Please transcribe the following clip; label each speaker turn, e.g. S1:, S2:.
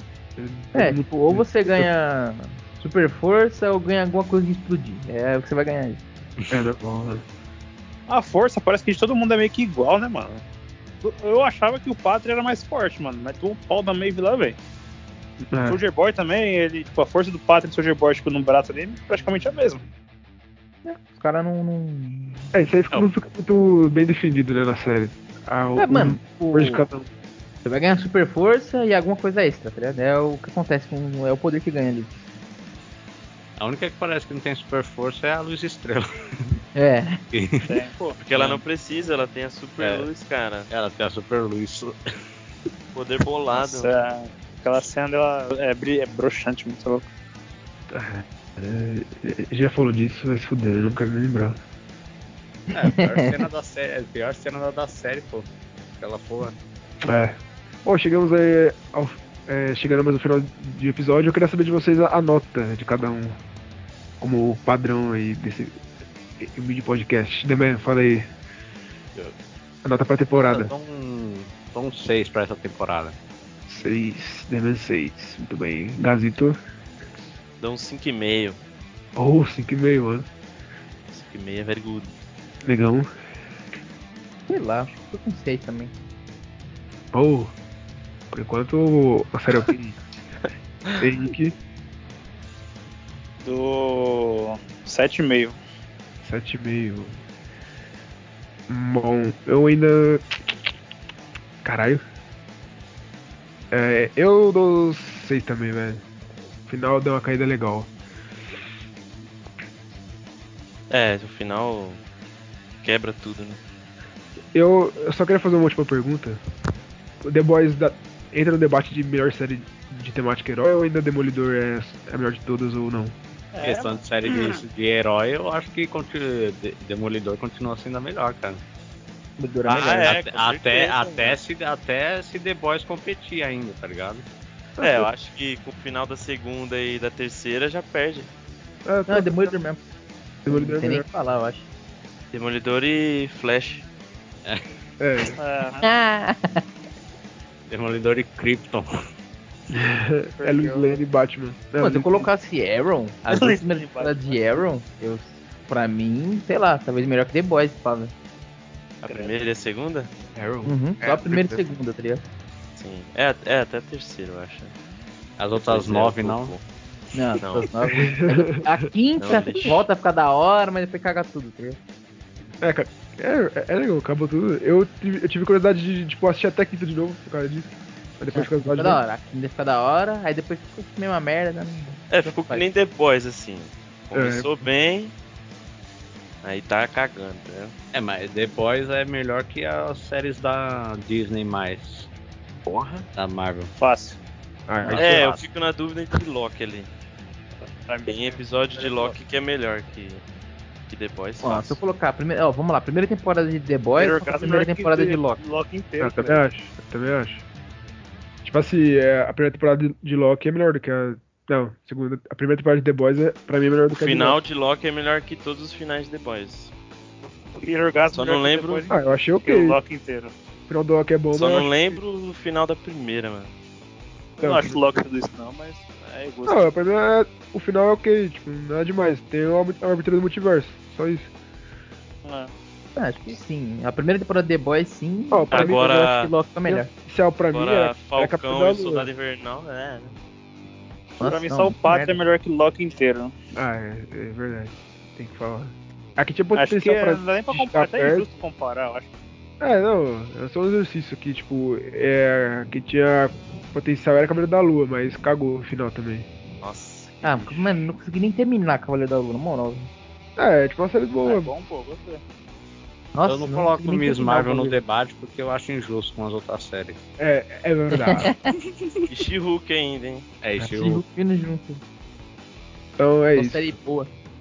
S1: É, tipo, ou você ganha super força ou ganha alguma coisa de explodir. É o que você vai ganhar.
S2: É normal, né?
S3: A força parece que de todo mundo é meio que igual, né, mano? Eu- Eu achava que o Pátria era mais forte, mano, mas tomou um pau da Maeve lá, velho. O
S2: É.
S3: Soldier Boy também, ele, tipo, a força do Pátria do Soldier Boy, tipo, no braço dele, é praticamente a mesma.
S1: Os caras não. não-
S2: É, isso aí fica, não fica muito bem definido, né, na série. Ah, o,
S1: É, mano,
S2: o-
S1: o-
S2: hoje cada um.
S1: Você vai ganhar super força e alguma coisa extra, tá ligado? É o que acontece com. É o poder que ganha ali.
S4: A única que parece que não tem super força é a Luz Estrela.
S1: É.
S3: Tem, pô.
S5: Porque ela não precisa, ela tem a super
S4: É.
S5: luz, cara.
S4: Ela tem a super luz.
S5: Poder
S4: tá
S5: bolado. né?
S3: Nossa, aquela cena dela é, bri- é broxante, muito louco.
S2: Ah, É, já falou disso, vai se fuder, eu não quero nem lembrar.
S4: É, a pior cena da série, a pior cena da, da série, pô. Aquela porra.
S2: É. Bom, chegamos aí ao, é, chegando mais no final de episódio. Eu queria saber de vocês a, a nota de cada um, como padrão aí desse e- e mini podcast. Demer, fala aí. A nota pra temporada.
S4: Dá um. dá um 6 pra essa temporada.
S2: 6, Demer 6. Muito bem. Gazito.
S5: Dá um uns 5,5.
S2: Oh, 5,5, mano.
S5: 5,5 é very good.
S2: Negão.
S1: Sei lá, acho que eu com seis também.
S2: Oh. Por enquanto, a série é o Pink. Henrique,
S3: Do 7,5.
S2: 7,5. Bom, eu ainda. Caralho. É, eu dou 6 também, velho. No final deu uma caída legal.
S5: É, no final quebra tudo, né?
S2: Eu, eu só queria fazer uma última pergunta. O The Boys da- entra no debate de melhor série de temática herói ou ainda Demolidor é é a melhor de todas ou não?
S4: questão de série de, de herói, eu acho que continu- de- Demolidor continua sendo a melhor, cara.
S1: Dura
S5: Ah,
S1: melhor.
S5: é,
S4: até,
S5: com
S4: até,
S5: certeza,
S4: até, se, até se The Boys competir ainda, tá ligado?
S5: É, eu acho que com o final da segunda e da terceira já perde.
S2: Ah,
S1: Não, é Demolidor mesmo.
S2: Demolidor
S1: não
S2: é
S1: tem nem o
S2: melhor.
S1: que falar, eu acho.
S5: Demolidor e Flash.
S2: É.
S3: É,
S1: Ah,
S4: Demolidor e Krypton.
S2: é Luiz Lane e Batman. Não,
S1: Pô, se eu
S2: Luis-
S1: colocasse Aaron, as duas primeiras temporadas de Aaron, eu, pra mim, sei lá, talvez melhor que The Boys, Fábio.
S5: A primeira e a segunda?
S2: Arrow.
S1: Uhum,
S3: É,
S1: só a primeira e a segunda, tá ligado?
S5: Sim. É, é até a terceira, eu acho.
S4: As outras
S5: Terceira,
S4: nove,
S5: pô,
S4: não.
S5: pô.
S1: Não,
S5: Não.
S1: as nove.
S2: é.
S1: A quinta
S5: Não, bicho.
S1: volta a ficar da hora, mas depois caga tudo, tá ligado?
S2: É, cara, é, é legal, acabou tudo. Eu tive, eu tive curiosidade de, tipo, assistir até quinta de novo por causa disso. Mas depois de
S1: Fica
S2: curiosidade.
S1: É, da hora. A quinta fica da hora, aí depois fica a mesma merda, né?
S5: É, ficou que nem The Boys, assim. Começou bem, aí tá cagando, né?
S4: É, mas The Boys é melhor que as séries da Disney mais. Porra? Da Marvel.
S3: fácil.
S2: Ah,
S4: Mas
S5: É,
S4: eu
S5: eu
S4: acho.
S5: fico na dúvida entre Loki ali.
S3: Pra mim.
S5: Tem episódio de Loki que é melhor que, que The Boys.
S1: Ó,
S5: fácil.
S1: se eu colocar a primeira. Ó, vamos lá, primeira temporada de The Boys,
S3: Primeiro
S1: só
S3: caso,
S1: a primeira
S3: é melhor que
S1: temporada de
S3: inteiro.
S1: Loki. Ah,
S3: Loki inteiro.
S2: eu Ah, também acho, eu também acho. Tipo assim, é, a primeira temporada de- de Loki é melhor do que a. Não, segunda. A primeira temporada de The Boys é, pra mim é melhor do
S5: O
S2: que a
S5: final
S2: de
S5: de Loki é melhor que todos os finais de The Boys.
S3: Peter Orgasmo
S5: Só não
S3: melhor
S5: lembro-
S3: que é
S2: Loki. Ah, eu achei ok.
S3: O
S2: O
S3: Loki inteiro.
S2: final do Loki é bom,
S5: Só
S2: mas.
S5: não lembro o final da primeira, mano.
S3: Eu não acho o Loki tudo isso, não, mas é gosto.
S2: tipo, Não, pra mim é, o final é ok, tipo, nada demais. Tem a a abertura do multiverso, só isso.
S3: Ah,
S1: Ah, acho que sim. A primeira temporada de The Boys, sim.
S2: Ó, pra
S1: mas eu
S5: Agora-
S1: acho que Loki tá melhor.
S2: Inicial pra mim é,
S5: Agora
S2: é Capitão
S5: Falcão
S2: da
S5: e o
S2: Lua.
S5: Soldado Invernal, é. né?
S1: Nossa,
S3: pra mim,
S1: não,
S3: só o Pátria
S1: merda.
S3: é melhor que o Loki inteiro.
S2: Ah, é, é verdade. Tem que falar. Aqui tipo, tinha
S3: Acho que
S2: potencial pra.
S3: não dá nem pra
S2: ficar
S3: comparar, até é
S2: perto.
S3: injusto comparar, eu acho.
S2: É, não, é só um exercício aqui, tipo, é. Que tinha potencial era Cabelo da Lua, mas cagou no final também.
S5: Nossa. que
S1: Ah,
S5: lixo.
S1: mano, não consegui nem terminar Cavaleiro da Lua, na moral.
S2: É, é tipo uma série
S3: É
S2: boa.
S3: bom, pô, gostei.
S1: Nossa,
S4: eu não coloco
S1: consegui nem
S4: Miss
S1: terminar o
S4: Marvel no
S1: bagulho.
S4: debate porque eu acho injusto com as outras séries.
S2: É, é verdade.
S5: E She-Hulk ainda, hein?
S4: É isso,
S1: Assisti
S4: eu...
S1: Rufino junto.
S2: Então é
S1: É uma
S2: isso.
S1: série boa.